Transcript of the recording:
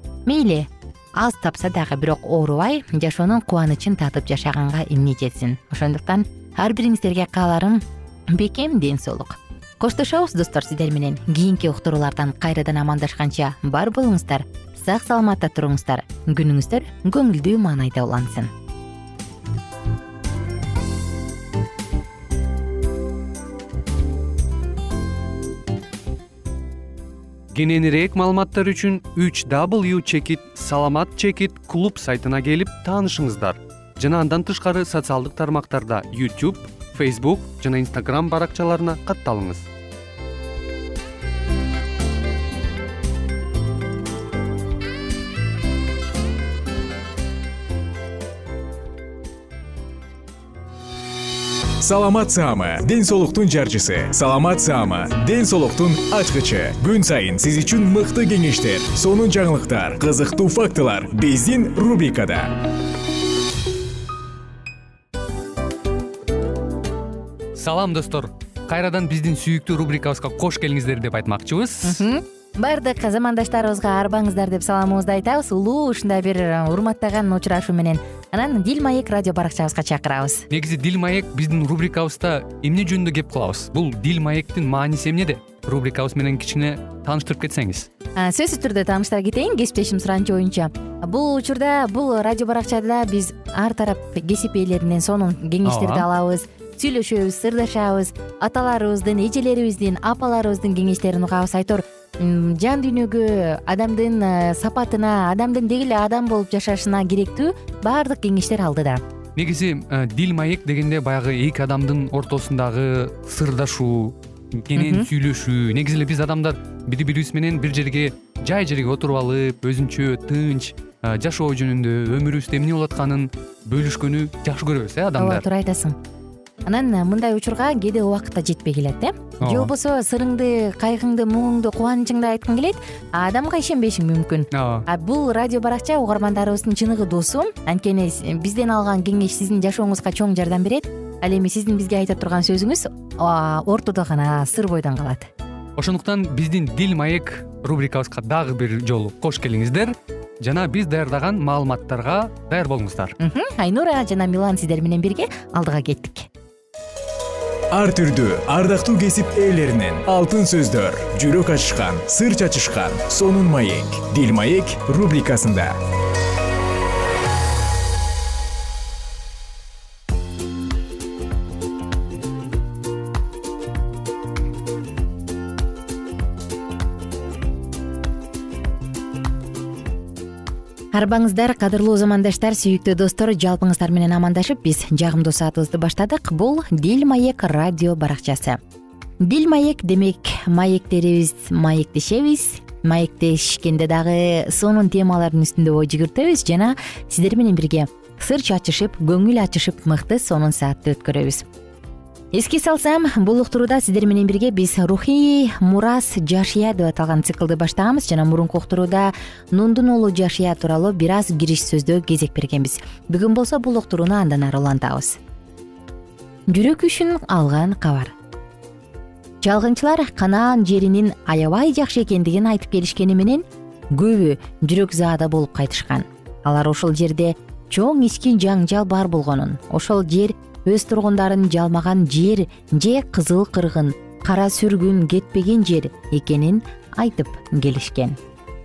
мейли аз тапса дагы бирок оорубай жашоонун кубанычын татып жашаганга эмне жетсин? Ошондуктан ар бириңиздерге кааларым бекем ден соолук коштошобуз достор сиздер менен. Кийинки уктуруулардан кайрадан амандашканча бар болуңуздар. Сак саламатта туруңуздар. Күнүңүздөр көңүлдүү маанайда улансын. Кененирээк маалыматтар үчүн үч w чекит саламат чекит клуб сайтына келип таанышыңыздар. Жана андан тышкары социалдык тармактарда youtube facebook жана instagram баракчаларына катталыңыз. Саламат саама ден соолуктун жарчысы. Саламат саама ден соолуктун ачкычы. Күн сайын сиз үчүн мыкты кеңештер сонун жаңылыктар кызыктуу фактылар. Биздин рубрикада салам достор. Кайрадан биздин сүйүктүү рубрикабызга кош келиңиздер деп айтмакчыбыз. Баардык замандаштарыбызга арбаңыздар деп саламыбызды айтабыз. Улуу ушундай бир урматтаган учурашуу менен анан дил маек радио баракчабызга чакырабыз. Негизи дил маек биздин рубрикабызда эмне жөнүндө кеп кылабыз? Бул дил маектин мааниси эмнеде? Рубрикабыз менен кичине тааныштырып кетсеңиз. Сөзсүз түрдө тааныштыра кетейин кесиптешим суранычы боюнча бул учурда бул радио баракчада биз ар тарап кесип ээлеринен сонун кеңештерди алабыз сүйлөшөбүз сырдашабыз. Аталарыбыздын эжелерибиздин апаларыбыздын кеңештерин угабыз айтор. Жан дүйнөгө адамдын э, сапатына адамдын деги эле адам болуп жашашына керектүү баардык кеңештер алдыда. Негизи э, дил маек дегенде баягы эки адамдын ортосундагы сырдашуу кенен сүйлөшүү. Негизи эле биз адамдар бири бирибиз менен бир жерге жай жерге отуруп алып өзүнчө тынч э, жашоо жөнүндө өмүрүбүздө эмне болуп атканын бөлүшкөнү жакшы көрөбүз э адамдар. Ооба туура айтасың анан мындай учурга кээде убакыт да жетпей келет э? Же болбосо сырыңды кайгыңды муңуңду кубанычыңды айткың келет адамга ишенбешиң мүмкүн. Ооба. Бул радио баракча угармандарыбыздын чыныгы досу. Анткени бизден алган кеңеш сиздин жашооңузга чоң жардам берет. Ал эми сиздин бизге айта турган сөзүңүз ортодо гана сыр бойдон калат. Ошондуктан биздин дил маек рубрикабызга дагы бир жолу кош келиңиздер. Жана биз даярдаган маалыматтарга даяр болуңуздар. Айнура жана милан сиздер менен бирге алдыга кеттик ар түрдүү ардактуу кесип ээлеринен. Алтын сөздөр жүрөк ачышкан сыр чачышкан сонун маек. Дил маек рубрикасында арбаңыздар кадырлуу замандаштар сүйүктүү достор жалпыңыздар менен амандашып биз жагымдуу саатыбызды баштадык. Бул дил маек радио баракчасы. Дил маек демек маектерибиз маектешебиз маектешкенде дагы сонун темалардын үстүндө ой жүгүртөбүз жана сиздер менен бирге сыр чачышып көңүл ачышып мыкты сонун саатты өткөрөбүз эске салсам бул уктурууда сиздер менен бирге биз рухий мурас жашия деп аталган циклды баштаганбыз жана мурунку уктурууда нундун уулу жашия тууралуу бир аз кириш сөздө кезек бергенбиз. Бүгүн болсо бул уктурууну андан ары улантабыз. Жүрөк үчүн алган кабар. Чалгынчылар канаан жеринин аябай жакшы экендигин айтып келишкени менен көбү жүрөк заада болуп кайтышкан. Алар ошол жерде чоң ички жаңжал бар болгонун ошол жер өз тургундарын жалмаган жер же кызыл кыргын кара сүргүн кетпеген жер экенин айтып келишкен.